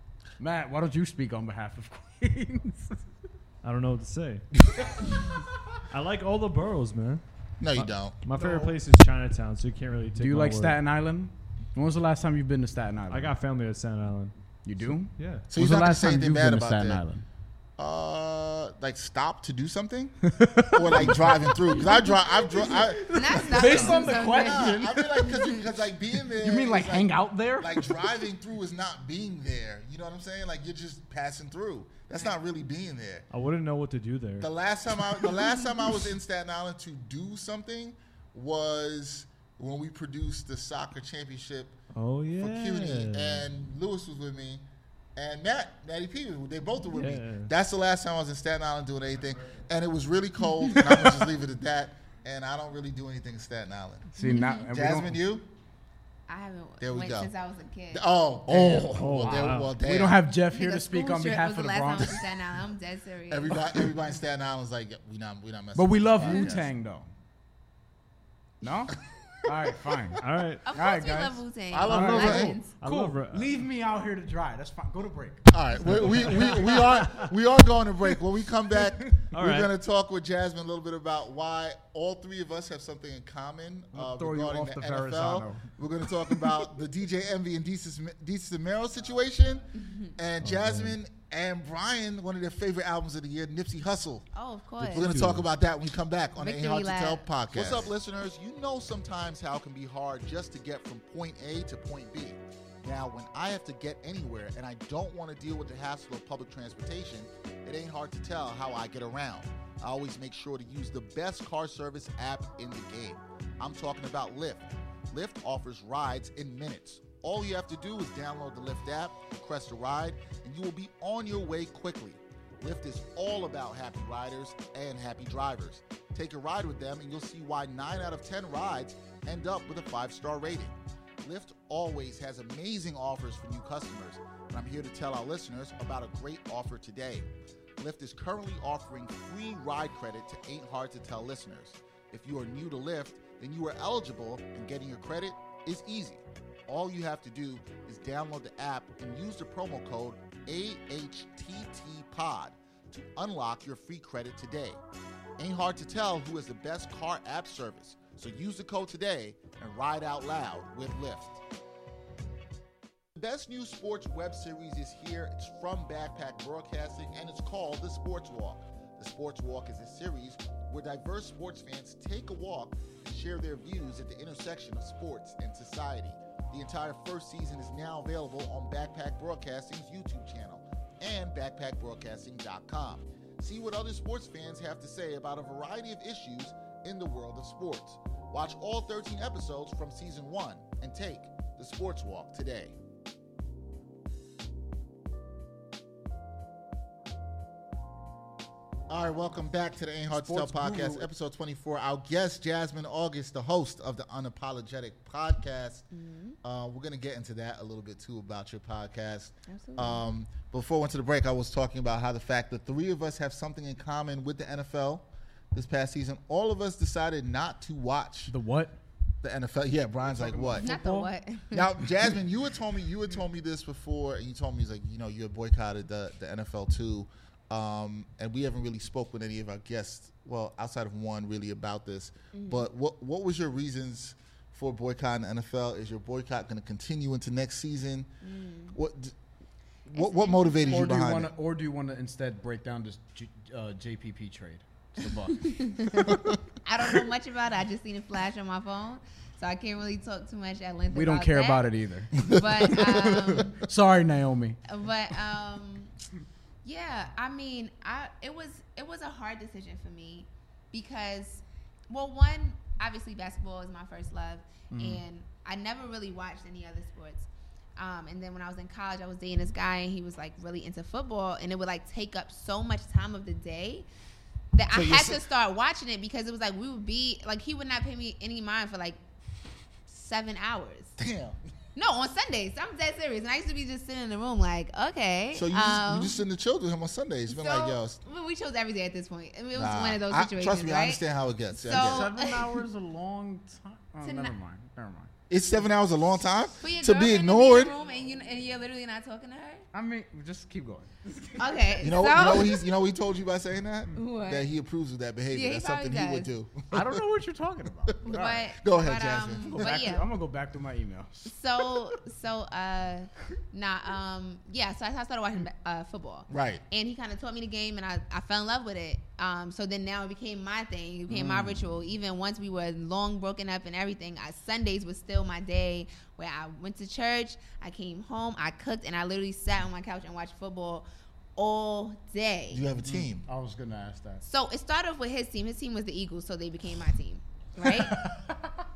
Matt, why don't you speak on behalf of Queens? I don't know what to say. I like all the boroughs, man. No Uh, you don't. My favorite place is Chinatown, so you can't really take. Do you my like word. Staten Island? When was the last time you've been to Staten Island? I got family at Staten Island. You do? Yeah. So he's When's the not gonna last say time anything you've bad been about to Staten that. Island? Uh like stop to do something? or like driving through. Because I drive I've dri I, And that's not Based something on the so question- good. I mean like cause, you- cause like being there You mean like is, hang out there? Like driving through is not being there. You know what I'm saying? Like you're just passing through. That's not really being there. I wouldn't know what to do there. The last time I the last time I was in Staten Island to do something was when we produced the soccer championship oh for yeah. CUNY, and Lewis was with me, and Matt, Matty P, was- they both were with Yeah. me. That's the last time I was in Staten Island doing anything, and it was really cold. and I'm gonna just leave it at that. And I don't really do anything in Staten Island. See, now and we don't- Jasmine, you? I haven't There we went go. since I was a kid. Oh, Oh, damn. well, there, wow. well, damn. We don't have Jeff Nigga, here to speak school on trip behalf was of the last time I was Bronx, in Staten Island. I'm dead serious. Everybody, everybody in Staten Island's like, yeah, we not, we not messing. but we with love this Wu podcast. Tang though. No. All right, fine. All right. Of course Alright, we guys. love Wu Tang. I love Wu-Tang. Legends. I cool. love Ra- Leave me out here to dry. That's fine. Go to break. All right, we, we, we, we are we are going to break. When we come back, All we're right. going to talk with Jasmine a little bit about why all three of us have something in common gonna uh, throw you regarding off the, the NFL. Verrazano. We're going to talk about the DJ Envy and DC Merrill situation, Oh, and Jasmine and Brian one of their favorite albums of the year, Nipsey Hussle. Oh, of We're course. going to talk about that when we come back on the Victory Ain't Hard lap. to Tell podcast. What's up, listeners? You know sometimes how it can be hard just to get from point A to point B. Now, when I have to get anywhere and I don't want to deal with the hassle of public transportation, it ain't hard to tell how I get around. I always make sure to use the best car service app in the game. I'm talking about Lyft. Lyft offers rides in minutes. All you have to do is download the Lyft app, request a ride, and you will be on your way quickly. Lyft is all about happy riders and happy drivers. Take a ride with them, and you'll see why 9 out of 10 rides end up with a 5 star rating. Lyft always has amazing offers for new customers, and I'm here to tell our listeners about a great offer today. Lyft is currently offering free ride credit to Ain't Hard to Tell listeners. If you are new to Lyft, then you are eligible, and getting your credit is easy. All you have to do is download the app and use the promo code AHTTPOD to unlock your free credit today. Ain't hard to tell who has the best car app service, so use the code today and ride out loud with Lyft. The best new sports web series is here. It's from Backpack Broadcasting and it's called The Sports Walk. The Sports Walk is a series where diverse sports fans take a walk and share their views at the intersection of sports and society. The entire first season is now available on Backpack Broadcasting's YouTube channel and backpackbroadcasting.com. See what other sports fans have to say about a variety of issues in the world of sports. Watch all 13 episodes from season 1 and take the sports walk today. All right, welcome back to the Ain't Hard to Sports Tell podcast, guru. episode 24. Our guest, Jasmine August, the host of the Unapologetic podcast. Mm-hmm. Uh, we're going to get into that a little bit too about your podcast. Absolutely. Um, before I went to the break, I was talking about how the fact the three of us have something in common with the NFL this past season. All of us decided not to watch The what? the NFL. Yeah, Brian's like, what? Not the what. now, Jasmine, you had told me you had told me this before, and you told me it's like you know you had boycotted the, the NFL too, um, and we haven't really spoke with any of our guests, well, outside of one, really about this. Mm-hmm. But what what was your reasons for boycotting the NFL? Is your boycott going to continue into next season? Mm. What d- what, what motivated you Or do you behind want it? to? Or do you want to instead break down this J, uh, JPP trade? to the Bucks? I don't know much about it. I just seen it flash on my phone, so I can't really talk too much at length. we don't about care that. about it either. But um, Sorry, Naomi. but um, yeah, I mean, I it was it was a hard decision for me because, well, one obviously basketball is my first love, Mm-hmm. and I never really watched any other sports. Um, and then when I was in college, I was dating this guy, and he was like really into football, and it would like take up so much time of the day that So I you're had sa- to start watching it because it was like we would be like he would not pay me any mind for like seven hours. Damn. No, on Sundays. I'm dead serious. And I used to be just sitting in the room like, okay. So you um, just, you just sitting the children him on Sundays. You've been like, yo, it's- we- we chose every day at this point. I mean, it was nah. one of those I- situations, trust me, right? I understand how it gets. I So- get it. Seven hours a long time. Oh, To never not- mind. Never mind. It's seven hours a long time For your to girlfriend be in the ignored. room and, you, and you're literally not talking to her. I mean, just keep going. Okay. You know, so, you know, what he's, you know, what he told you by saying that What? that he approves of that behavior. Yeah, he That's something probably he would do. I don't know what you're talking about. All but, right. Go ahead, but, um, Jasmine. Go back but to- yeah. I'm gonna go back through my emails. So so uh, nah um yeah. So I I started watching uh, football. Right. and he kind of taught me the game and I, I fell in love with it um, so then now it became my thing it became my Mm. ritual even once we were long broken up and everything I, sundays was still my day where i went to church i came home i cooked and i literally sat on my couch and watched football all day You have a team. Oh, I was gonna ask that. so it started off with his team. His team was the Eagles, so they became my team, right?